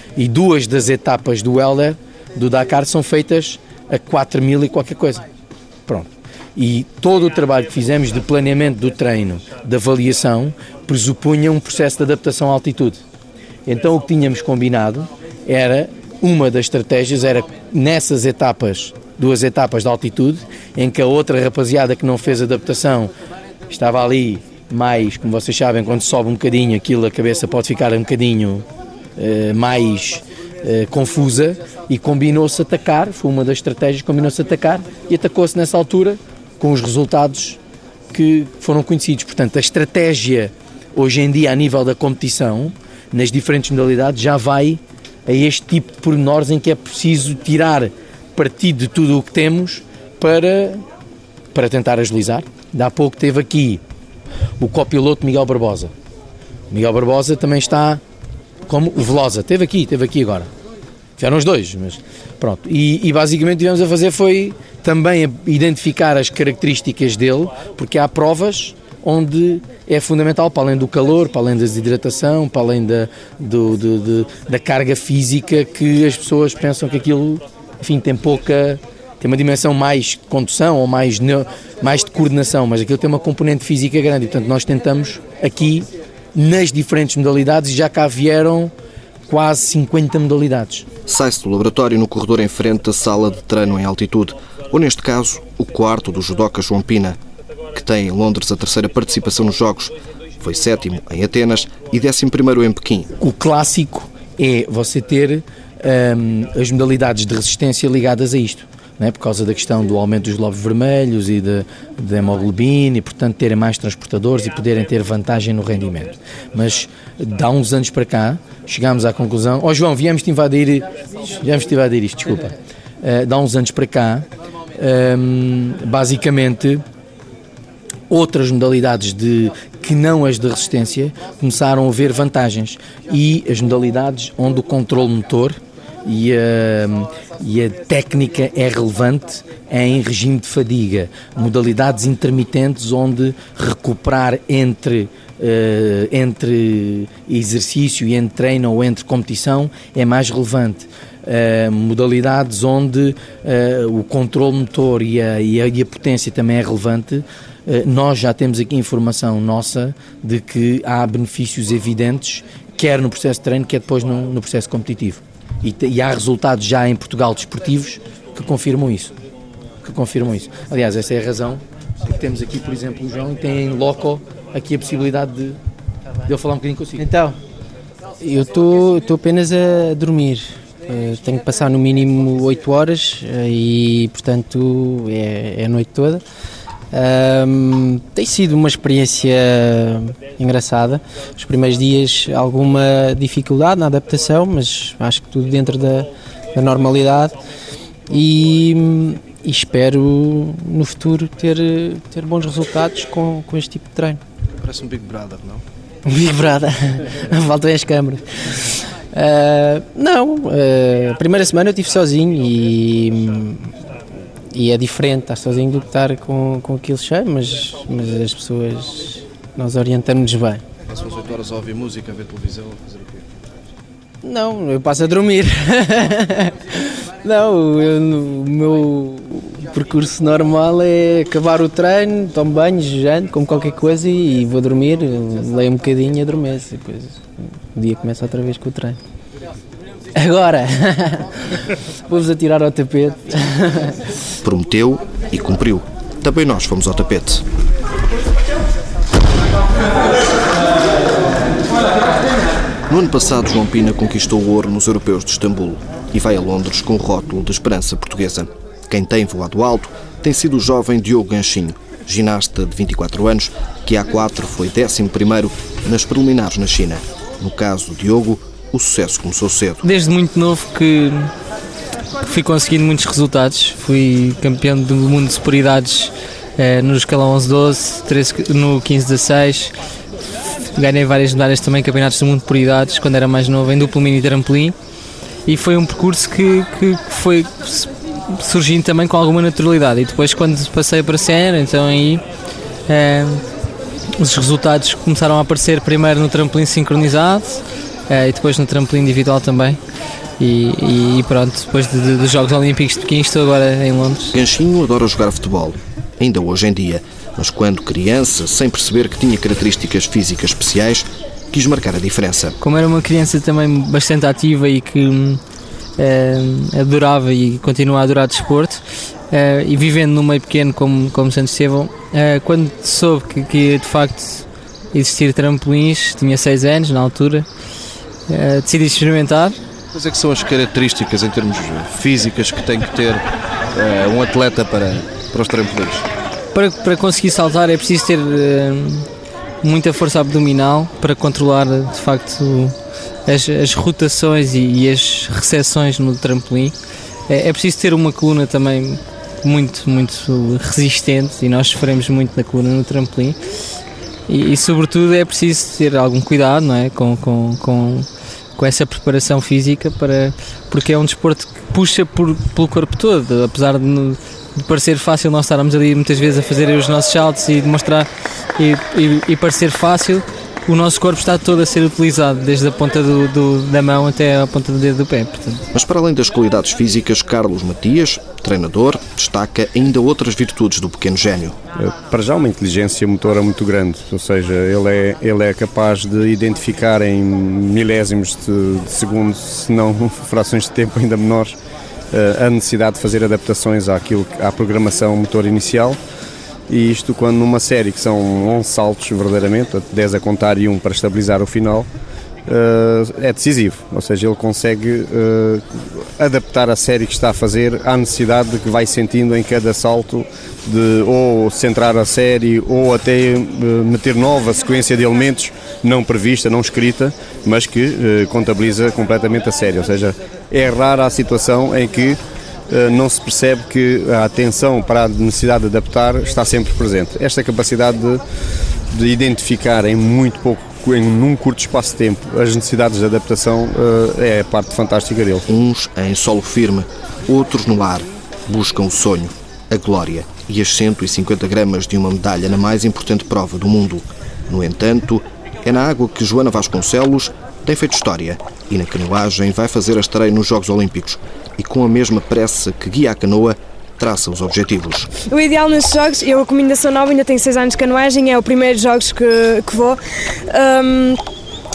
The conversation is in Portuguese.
E duas das etapas do Helder, do Dakar, são feitas a 4 mil e qualquer coisa. Pronto. E todo o trabalho que fizemos de planeamento do treino, de avaliação, presupunha um processo de adaptação à altitude. Então o que tínhamos combinado era, uma das estratégias era nessas etapas, duas etapas de altitude, em que a outra rapaziada que não fez adaptação estava ali mais, como vocês sabem, quando sobe um bocadinho aquilo, a cabeça pode ficar um bocadinho uh, mais uh, confusa e combinou-se atacar, foi uma das estratégias, combinou-se atacar e atacou-se nessa altura com os resultados que foram conhecidos. Portanto, a estratégia hoje em dia a nível da competição, nas diferentes modalidades, já vai a este tipo de pormenores em que é preciso tirar partido de tudo o que temos para, para tentar agilizar. Há pouco teve aqui o copiloto Miguel Barbosa. Miguel Barbosa também está como o Velosa, teve aqui, teve aqui agora. Tiveram os dois, mas pronto. E, e basicamente o que tivemos a fazer foi também identificar as características dele, porque há provas onde é fundamental, para além do calor, para além da desidratação, para além da, do, de, da carga física, que as pessoas pensam que aquilo, enfim, tem pouca, tem uma dimensão mais de condução ou mais, mais de coordenação, mas aquilo tem uma componente física grande, e, portanto nós tentamos aqui, nas diferentes modalidades, e já cá vieram quase 50 modalidades. Sai-se do laboratório no corredor em frente à sala de treino em altitude, ou neste caso, o quarto do judoca João Pina, que tem em Londres a terceira participação nos Jogos. Foi sétimo em Atenas e décimo primeiro em Pequim. O clássico é você ter hum, as modalidades de resistência ligadas a isto. É? por causa da questão do aumento dos glóbulos vermelhos e da hemoglobina e, portanto, terem mais transportadores e poderem ter vantagem no rendimento. Mas, há uns anos para cá, chegámos à conclusão... Ó oh, João, viemos-te invadir, viemos -te invadir isto, desculpa. Uh, há uns anos para cá, um, basicamente, outras modalidades de que não as de resistência começaram a ver vantagens e as modalidades onde o controle motor e a, e a técnica é relevante em regime de fadiga, modalidades intermitentes onde recuperar entre Uh, entre exercício e entre treino ou entre competição é mais relevante. Uh, modalidades onde uh, o controle motor e a, e, a, e a, potência também é relevante, nós já temos aqui informação nossa de que há benefícios evidentes, quer no processo de treino, quer depois no, no processo competitivo. E, e, há resultados já em Portugal desportivos que confirmam isso. Que confirmam isso. Aliás, essa é a razão que temos aqui, por exemplo, o João tem em loco aqui a possibilidade de, de eu falar um bocadinho consigo. Então, eu estou apenas a dormir. Uh, tenho que passar no mínimo 8 horas uh, e, portanto, é, é a noite toda. Um, tem sido uma experiência engraçada. Os primeiros dias, alguma dificuldade na adaptação, mas acho que tudo dentro da, da normalidade. E, e, espero no futuro ter, ter bons resultados com, com este tipo de treino. Parece um Big Brother, não? Um Big Brother. Faltam as câmaras. Uh, não, uh, a primeira semana eu estive sozinho e e é diferente estar sozinho do que estar com, com aquilo cheio, mas, mas as pessoas, nós orientamos-nos bem. Passam as 8 horas a ouvir música, a ver televisão, a fazer o quê? Não, eu passo a dormir. Não, eu, o meu percurso normal é acabar o treino, tomo banho, janto, como qualquer coisa e, e vou dormir, leio um bocadinho e adormeço. Depois o dia começa outra vez com o treino. Agora, vamos atirar ao tapete. Prometeu e cumpriu. Também nós fomos ao tapete. No ano passado, João Pina conquistou o ouro nos europeus de Istambul e vai a Londres com o rótulo de esperança portuguesa. Quem tem voado alto tem sido o jovem Diogo Ganchinho, ginasta de 24 anos, que há quatro foi 11 nas preliminares na China. No caso, Diogo o sucesso começou cedo. Desde muito novo que, fui conseguindo muitos resultados. Fui campeão do mundo de superioridades eh, no escalão 11-12, no 15-16. Ganhei várias medalhas também, campeonatos do mundo de prioridades, quando era mais novo, em duplo mini trampolim. E foi um percurso que, que foi surgindo também com alguma naturalidade. E depois, quando passei para sénior, então aí. Eh, os resultados começaram a aparecer primeiro no trampolim sincronizado, e depois no trampolim individual também. E, e pronto, depois dos de, de Jogos Olímpicos de Pequim, estou agora em Londres. Ganchinho adora jogar futebol, ainda hoje em dia, mas quando criança, sem perceber que tinha características físicas especiais, quis marcar a diferença. Como era uma criança também bastante ativa e que eh, adorava e continua a adorar desporto, eh, e vivendo num meio pequeno como, como Santo Estevão, quando soube que, que de facto existir trampolins, tinha 6 anos na altura, uh, decidi experimentar. Quais é que são as características em termos físicas que tem que ter uh, um atleta para, para os trampolins? Para, para conseguir saltar é preciso ter uh, muita força abdominal para controlar de facto as, as rotações e, e, as recepções no trampolim. É, é preciso ter uma coluna também muito, muito resistente e nós sofremos muito na coluna no trampolim. E, e, sobretudo é preciso ter algum cuidado não é? com, com, com com essa preparação física para porque é um desporto que puxa por, pelo corpo todo, apesar de, de parecer fácil nós estarmos ali muitas vezes a fazer os nossos saltos e demonstrar e, e, e parecer fácil, o nosso corpo está todo a ser utilizado, desde a ponta do, do, da mão até a ponta do dedo do pé. Portanto. Mas para além das qualidades físicas, Carlos Matias, treinador, destaca ainda outras virtudes do pequeno gênio. Para já uma inteligência motora muito grande, ou seja, ele é, ele é capaz de identificar em milésimos de, de segundo, se não frações de tempo ainda menores, eh, a necessidade de fazer adaptações àquilo, à programação motor inicial e isto quando numa série que são 11 saltos verdadeiramente, 10 a contar e um para estabilizar o final, uh, é decisivo, ou seja, ele consegue uh, adaptar a série que está a fazer à necessidade de que vai sentindo em cada salto de ou centrar a série ou até uh, meter nova sequência de elementos não prevista, não escrita, mas que contabiliza completamente a série, ou seja, é rara a situação em que eh, não se percebe que a atenção para a necessidade de adaptar está sempre presente. Esta capacidade de, de identificar em muito pouco em num curto espaço de tempo as necessidades de adaptação eh, é a parte fantástica dele. Uns em solo firme, outros no ar, buscam o sonho, a glória e as 150 gramas de uma medalha na mais importante prova do mundo. No entanto, é na água que Joana Vasconcelos tem feito história e na canoagem vai fazer a estreia nos Jogos Olímpicos e com a mesma pressa que guia a canoa, traça os objetivos. O ideal nestes jogos, eu como ainda sou nova, ainda tenho 6 anos de canoagem, é o primeiro jogos que, que vou. Um,